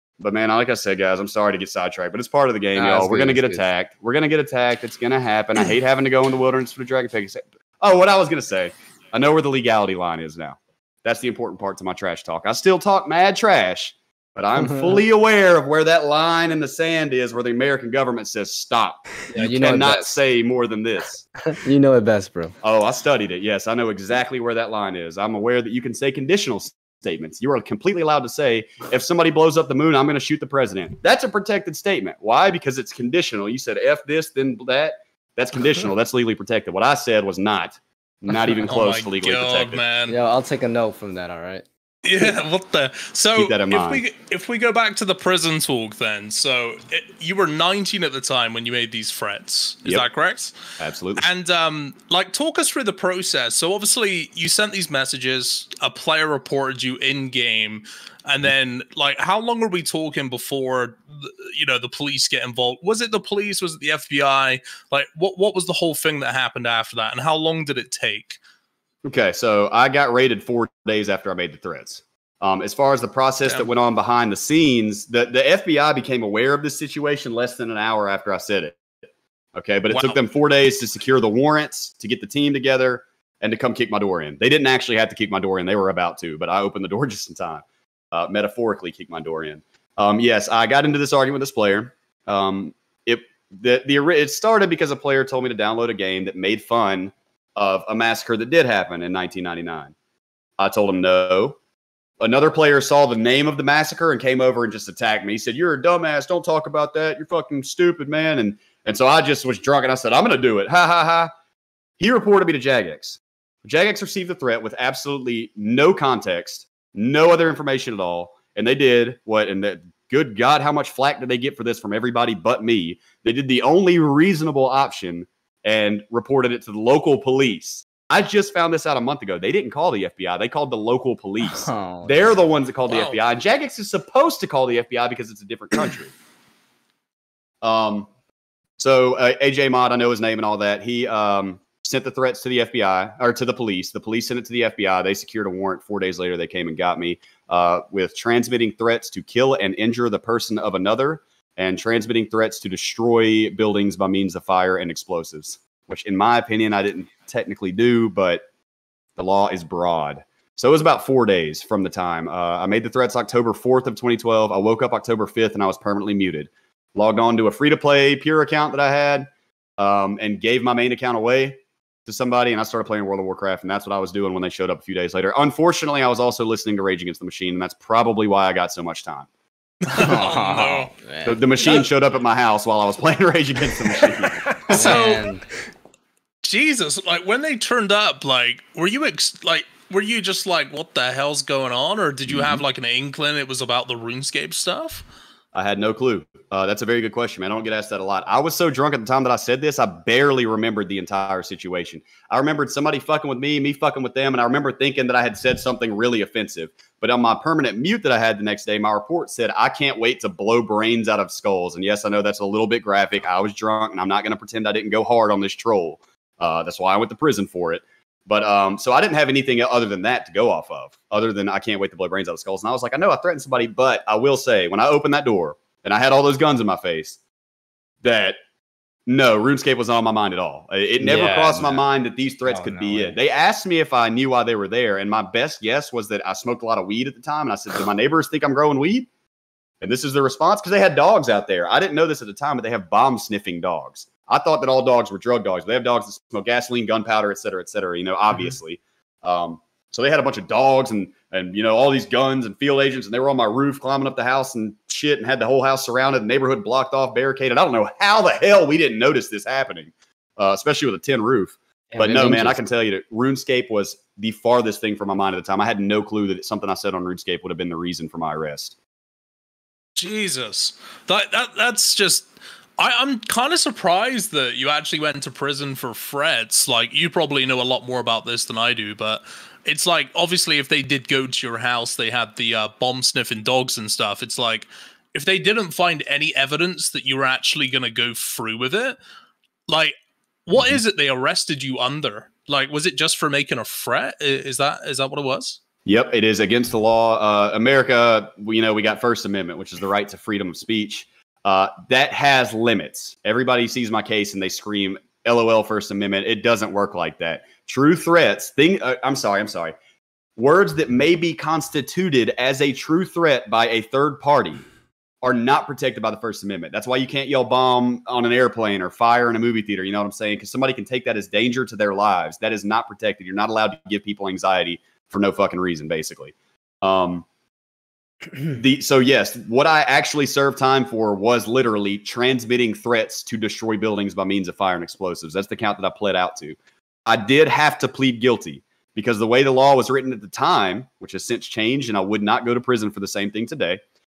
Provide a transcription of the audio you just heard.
but man, like I said, guys, I'm sorry to get sidetracked, but it's part of the game, Nah, y'all. We're good, gonna get good. attacked. We're gonna get attacked. It's gonna happen. I hate having to go in the wilderness for the dragon pick. Oh, what I was gonna say. I know where the legality line is now. That's the important part to my trash talk. I still talk mad trash, but I'm fully aware of where that line in the sand is, where the American government says stop. Yeah, you, you know cannot say more than this. You know it best, bro. Oh, I studied it. Yes, I know exactly where that line is. I'm aware that you can say conditional statements. You are completely allowed to say, if somebody blows up the moon, I'm going to shoot the president. That's a protected statement. Why? Because it's conditional. You said F this, then that. That's conditional. That's legally protected. What I said was not. Not even Oh close my to legally god, protected. man. Yeah, I'll take a note from that. All right. Yeah, what the? So Keep that in if we if we go back to the prison talk, then so it, you were 19 at the time when you made these threats. Is Yep. that correct? Absolutely. And um, like, talk us through the process. So obviously, you sent these messages. A player reported you in game, and then like, how long are we talking before you know the police get involved? Was it the police? Was it the FBI? Like, what what was the whole thing that happened after that, and how long did it take? Okay, so I got raided four days after I made the threats. Um, as far as the process that went on behind the scenes, the, the FBI became aware of this situation less than an hour after I said it. Okay, but it Wow. took them four days to secure the warrants, to get the team together, and to come kick my door in. They didn't actually have to kick my door in; they were about to, but I opened the door just in time. Uh, metaphorically, kick my door in. Um, yes, I got into this argument with this player. Um, it the the it started because a player told me to download a game that made fun of a massacre that did happen in 1999. I told him no. Another player saw the name of the massacre and came over and just attacked me. He said, "You're a dumbass. Don't talk about that. You're fucking stupid, man." And and so I just was drunk and I said, "I'm going to do it." Ha ha ha. He reported me to Jagex. Jagex received the threat with absolutely no context, no other information at all, and they did what? And that good God, how much flack did they get for this from everybody but me? They did the only reasonable option and reported it to the local police. I just found this out a month ago. They didn't call the FBI; they called the local police. Oh, They're the ones that called Wow. the FBI. And Jagex is supposed to call the FBI because it's a different country. um, so uh, a J Mod, I know his name and all that. He um sent the threats to the FBI or to the police. The police sent it to the FBI. They secured a warrant. Four days later, they came and got me uh, with transmitting threats to kill and injure the person of another, and transmitting threats to destroy buildings by means of fire and explosives. Which, in my opinion, I didn't technically do, but the law is broad. So it was about four days from the time uh, I made the threats October 4th of 2012. I woke up October 5th and I was permanently muted. Logged on to a free to play pure account that I had um, and gave my main account away to somebody and I started playing World of Warcraft and that's what I was doing when they showed up a few days later. Unfortunately, I was also listening to Rage Against the Machine and that's probably why I got so much time. Oh, man. The, the machine showed up at my house while I was playing Rage Against the Machine. So Man. Jesus, like when they turned up, like were you ex- like were you just like what the hell's going on, or did you have Mm-hmm. like an inkling it was about the RuneScape stuff? I had no clue. Uh, that's a very good question, man. I don't get asked that a lot. I was so drunk at the time that I said this, I barely remembered the entire situation. I remembered somebody fucking with me, me fucking with them, and I remember thinking that I had said something really offensive. But on my permanent mute that I had the next day, my report said, I can't wait to blow brains out of skulls. And yes, I know that's a little bit graphic. I was drunk, and I'm not going to pretend I didn't go hard on this troll. Uh, that's why I went to prison for it. But um, so I didn't have anything other than that to go off of, other than I can't wait to blow brains out of skulls. And I was like, I know I threatened somebody, but I will say, when I opened that door and I had all those guns in my face, that no, RuneScape was on my mind at all. It never Yeah, crossed my mind that these threats Oh, could no be way. it. They asked me if I knew why they were there, and my best guess was that I smoked a lot of weed at the time. And I said, Do my neighbors think I'm growing weed? And this is the response because they had dogs out there. I didn't know this at the time, but they have bomb sniffing dogs. I thought that all dogs were drug dogs. They have dogs that smoke gasoline, gunpowder, et cetera, et cetera. You know, obviously. Um, so they had a bunch of dogs and and you know all these guns and field agents, and they were on my roof climbing up the house and shit, and had the whole house surrounded, neighborhood blocked off, barricaded. I don't know how the hell we didn't notice this happening, uh, especially with a tin roof. but no, then man, I can tell you that RuneScape was the farthest thing from my mind at the time. I had no clue that something I said on RuneScape would have been the reason for my arrest. Jesus, that that that's just. I, I'm kind of surprised that you actually went to prison for threats. Like, you probably know a lot more about this than I do, but it's like obviously if they did go to your house, they had the uh, bomb sniffing dogs and stuff. It's like if they didn't find any evidence that you were actually going to go through with it, like what Mhm. is it they arrested you under? Like, was it just for making a threat? Is that is that what it was? Yep, it is against the law. Uh, America, we, you know, we got First Amendment, which is the right to freedom of speech. Uh, that has limits. Everybody sees my case and they scream, "LOL, First Amendment." It doesn't work like that. True threats. Thing. Uh, I'm sorry. I'm sorry. Words that may be constituted as a true threat by a third party are not protected by the First Amendment. That's why you can't yell bomb on an airplane or fire in a movie theater. You know what I'm saying? Because somebody can take that as danger to their lives. That is not protected. You're not allowed to give people anxiety for no fucking reason, basically. Um, the so yes, what I actually served time for was literally transmitting threats to destroy buildings by means of fire and explosives. That's the count that I pled out to. I did have to plead guilty because the way the law was written at the time, which has since changed, and I would not go to prison for the same thing today.